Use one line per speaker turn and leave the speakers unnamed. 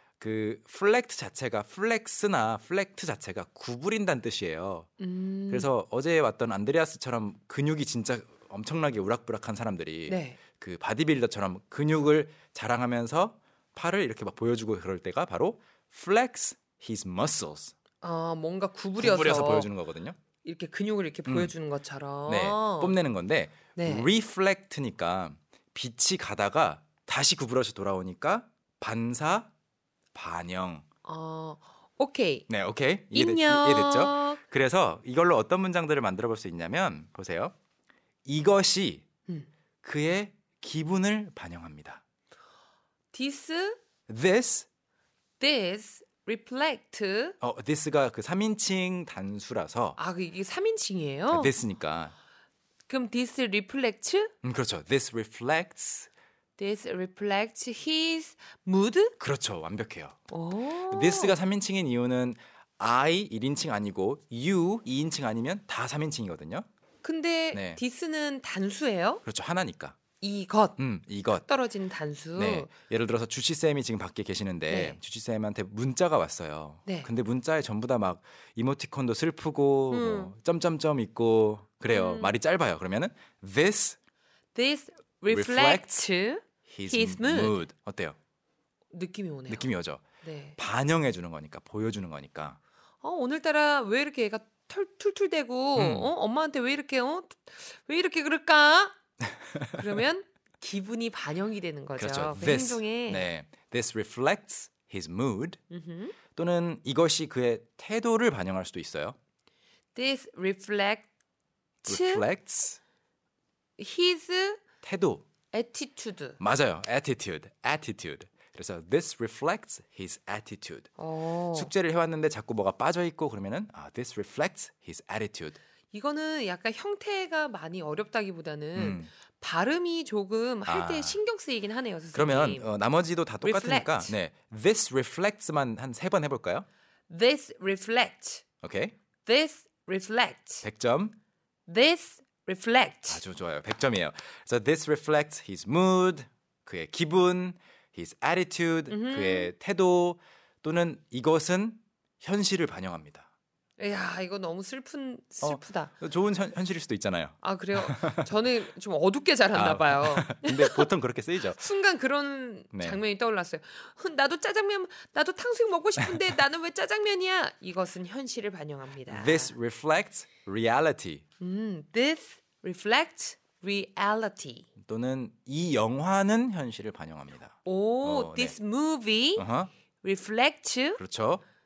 그 flect 자체가 flex나 flect 자체가 구부린다는 뜻이에요.
음.
그래서 어제 왔던 안드레아스처럼 근육이 진짜 엄청나게 우락부락한 사람들이
네.
그 바디빌더처럼 근육을 자랑하면서 팔을 이렇게 막 보여주고 그럴 때가 바로 flex his muscles
아, 뭔가 구부려서,
구부려서 보여주는 거거든요.
이렇게 근육을 이렇게
음.
보여주는 것처럼.
네, 뽐내는 건데
네.
reflect니까 빛이 가다가 다시 구부러져 돌아오니까 반사 반영.
어, 오케이.
네, 오케이 이해됐,
인형.
이해됐죠? 그래서 이걸로 어떤 문장들을 만들어 볼 수 있냐면 보세요. 이것이
음.
그의 기분을 반영합니다.
This,
This
this, reflect.
어 this가 그 3인칭 단수라서 아,
아, 어. 그 이게 3인칭이에요?
this니까
그럼 this reflects?
음, 그렇죠. This reflects
This reflects his mood?
그렇죠. 완벽해요.
오.
this가 3인칭인 이유는 I 1인칭 아니고 you 2인칭 아니면 다 3인칭이거든요.
근데
네.
this는 단수예요?
그렇죠. 하나니까.
이것
음, 이것.
떨어진 단수.
네. 예를 들어서 주치 쌤이 지금 밖에 계시는데
네.
주치 쌤한테 문자가 왔어요.
네.
근데 문자에 전부 다 막 이모티콘도 슬프고 뭐
음.
점점점 있고 그래요.
음.
말이 짧아요. 그러면은 this
This reflects
his,
His
mood.
mood.
어때요?
느낌이 오네요.
느낌이 오죠.
네.
반영해 주는 거니까 보여 주는 거니까.
어, 오늘따라 왜 이렇게 애가 털, 툴툴대고
음.
어? 엄마한테 왜 이렇게 어? 왜 이렇게 그럴까? 그러면 기분이 반영이 되는 거죠.
그렇죠.
그
this.
행동에.
네. this reflects his mood
음흠.
또는 이것이 그의 태도를 반영할 수도 있어요.
This reflects
reflects
his
태도.
attitude.
맞아요. attitude. attitude. 그래서 this reflects his attitude.
어.
숙제를 해왔는데 자꾸 뭐가 빠져 있고 그러면은 아, this reflects his attitude.
이거는 약간 형태가 많이 어렵다기보다는
음.
발음이 조금 할 때
아.
신경 쓰이긴 하네요, 선생님.
그러면 어, 나머지도 다 똑같으니까
reflect.
네. this reflects만 한 세 번 해볼까요?
this reflect,
오케이.
this reflect,
100점.
this reflect.
아주 좋아요. 100점이에요. So this reflects his mood, 그의 기분, his attitude,
음흠.
그의 태도 또는 이것은 현실을 반영합니다. 아.
야 이거 너무
어.
슬픈 슬프다.
좋은 현, 현실일 수도 있잖아요.
아 그래요? 저는 좀 어둡게 자랐나
아.
봐요.
근데 보통 그렇게 쓰이죠.
순간 그런
네.
장면이 떠올랐어요. "흥, 나도 짜장면, 나도 탕수육 먹고 싶은데 나는 왜 짜장면이야? 이것은 현실을 반영합니다.
This reflects reality
음, this reflects reality.
또는 이 영화는 현실을 반영합니다.
오,
어, 네.
this movie
어허,
reflects
그렇죠.